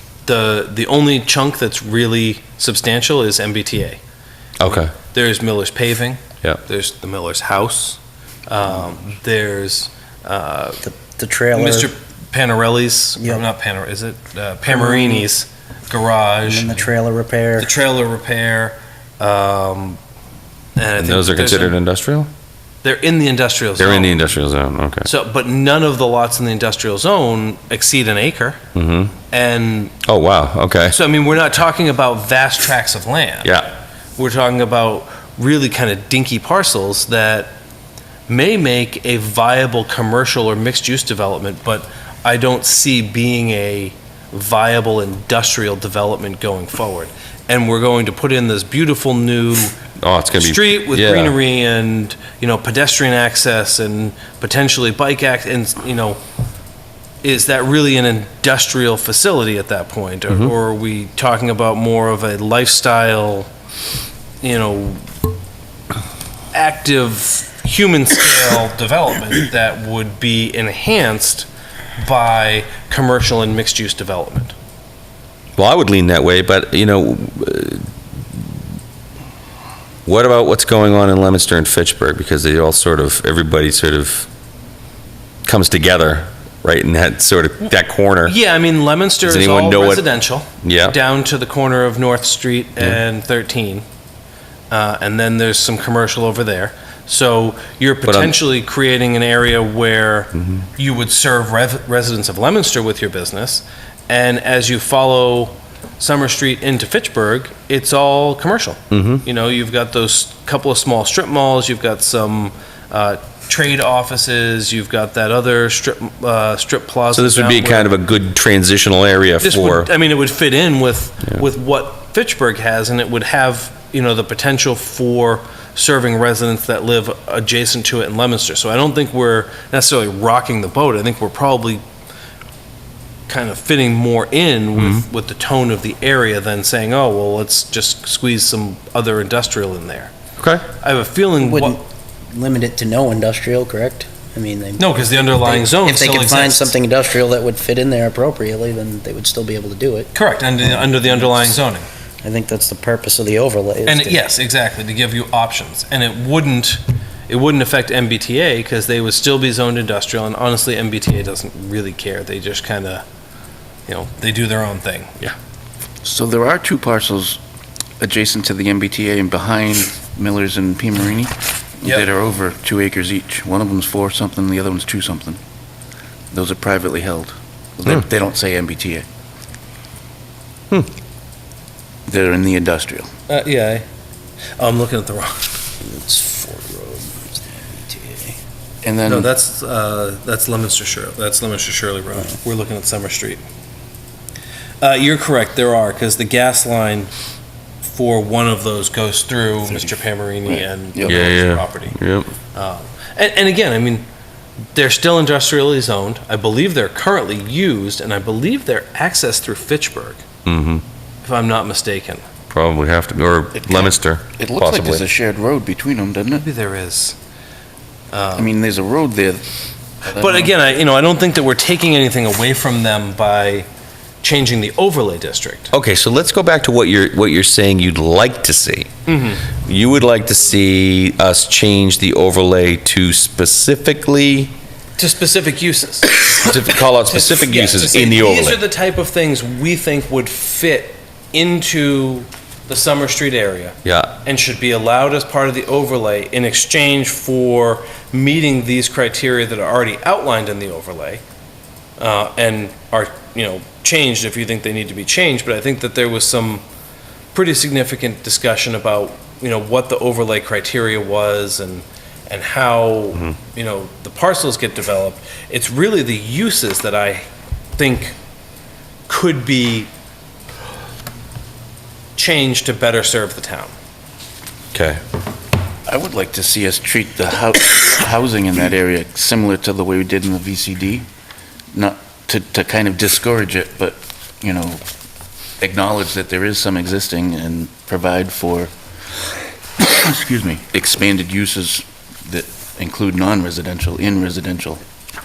the, the only chunk that's really substantial is MBTA. Okay. There's Miller's Paving. Yep. There's the Miller's House. Um, there's uh, The trailer. Mr. Panarelli's, or Yep. not Panar, is it? Uh, Pamarini's And garage, then the trailer repair. the trailer repair. Um, and I think And those are there's a- considered industrial? They're in the industrial zone. They're in the industrial zone, okay. So, but none of the lots in the industrial zone exceed an acre. hmm And Oh, wow, okay. so, I mean, we're not talking about vast tracts of land. Yeah, We're talking about really kind of dinky parcels that may make a viable commercial or mixed-use development, but I don't see being a viable industrial development going forward. And we're going to put in this beautiful new oh, it's gonna be. street with yeah. greenery and, you know, pedestrian access and potentially bike act, and, you know, is that really an industrial facility at that point? Or- Mhm. Or are we talking about more of a lifestyle, you know, active human scale development that would be enhanced by commercial and mixed use development? Well, I would lean that way, but, you know, uh, what about what's going on in Leominster and Fitchburg? Because they all sort of, everybody sort of comes together, right, in that sort of, that corner. Yeah, I mean, Leominster Does is anyone all know what- residential. Yeah, down to the corner of North Street and 13. Uh, And then there's some commercial over there. So you're I'm- potentially creating an area where Mm-hmm. you would serve rev- residents of Leominster with your business. And as you follow Summer Street into Fitchburg, it's all commercial. Mhm. You know, you've got those couple of small strip malls, you've got some uh, trade offices, you've got that other strip, uh, strip plaza. so this would be down where- kind of a good transitional area this for, would, uh, I mean, it would fit in with, Yeah. with what Fitchburg has, and it would have, you know, the potential for serving residents that live adjacent to it in Leominster. So I don't think we're necessarily rocking the boat. I think we're probably kind of fitting more in Mm-hmm. with, with the tone of the area than saying, oh, well, let's just squeeze some other industrial in there. okay? I have a feeling, what- Wouldn't limit it to no industrial, correct? I mean, they. no, because the underlying they- zone If they still could find exists. something industrial that would fit in there appropriately, then they would still be able to do it. Correct, under, under the underlying zoning. I think that's the purpose of the overlay. is And to- yes, exactly, to give you options. And it wouldn't, it wouldn't affect MBTA because they would still be zoned industrial. And honestly, MBTA doesn't really care. They just kind of, you know, they do their own thing. So there are two parcels adjacent to the MBTA and behind Miller's and P. Marini Yep. that are over two acres each. One of them's four something, the other one's two something. Those are privately held. They, Hmm. they don't say MBTA. Hmm. They're in the industrial. Uh, yeah. Oh, I'm looking at the wrong. It's Fort Road, it's the MBTA. And then. No, that's, uh, that's Leominster Shirley, that's Leominster Shirley Road. We're looking at Summer Street. Uh, you're correct, there are, because the gas line for one of those goes through Mr. Pamarini Right. and Yeah. Yeah, yeah. the property. Yep. Um, And, and again, I mean, they're still industrially zoned. I believe they're currently used, and I believe they're accessed through Fitchburg, hmm if I'm not mistaken. probably have to, or It- Leominster, It looks like there's possibly. a shared road between them, doesn't it? Maybe there is. Um, I mean, there's a road there. But again, I, you know, I don't think that we're taking anything away from them by changing the overlay district. Okay, so let's go back to what you're, what you're saying you'd like to see. You would like to see us change the overlay to specifically, To specific uses. to call out specific Yeah, to uses say, in the These are overlay. the type of things we think would fit into the Summer Street area. Yeah, and should be allowed as part of the overlay in exchange for meeting these criteria that are already outlined in the overlay uh, and are, you know, changed if you think they need to be changed. But I think that there was some pretty significant discussion about, you know, what the overlay criteria was and, and how, you know, the parcels get developed. It's really the uses that I think could be changed to better serve the town. okay. I would like to see us treat the hou- housing in that area similar to the way we did in the VCD. Not to, to kind of discourage it, but, you know, acknowledge that there is some existing and provide for, excuse me, expanded uses that include non-residential in residential.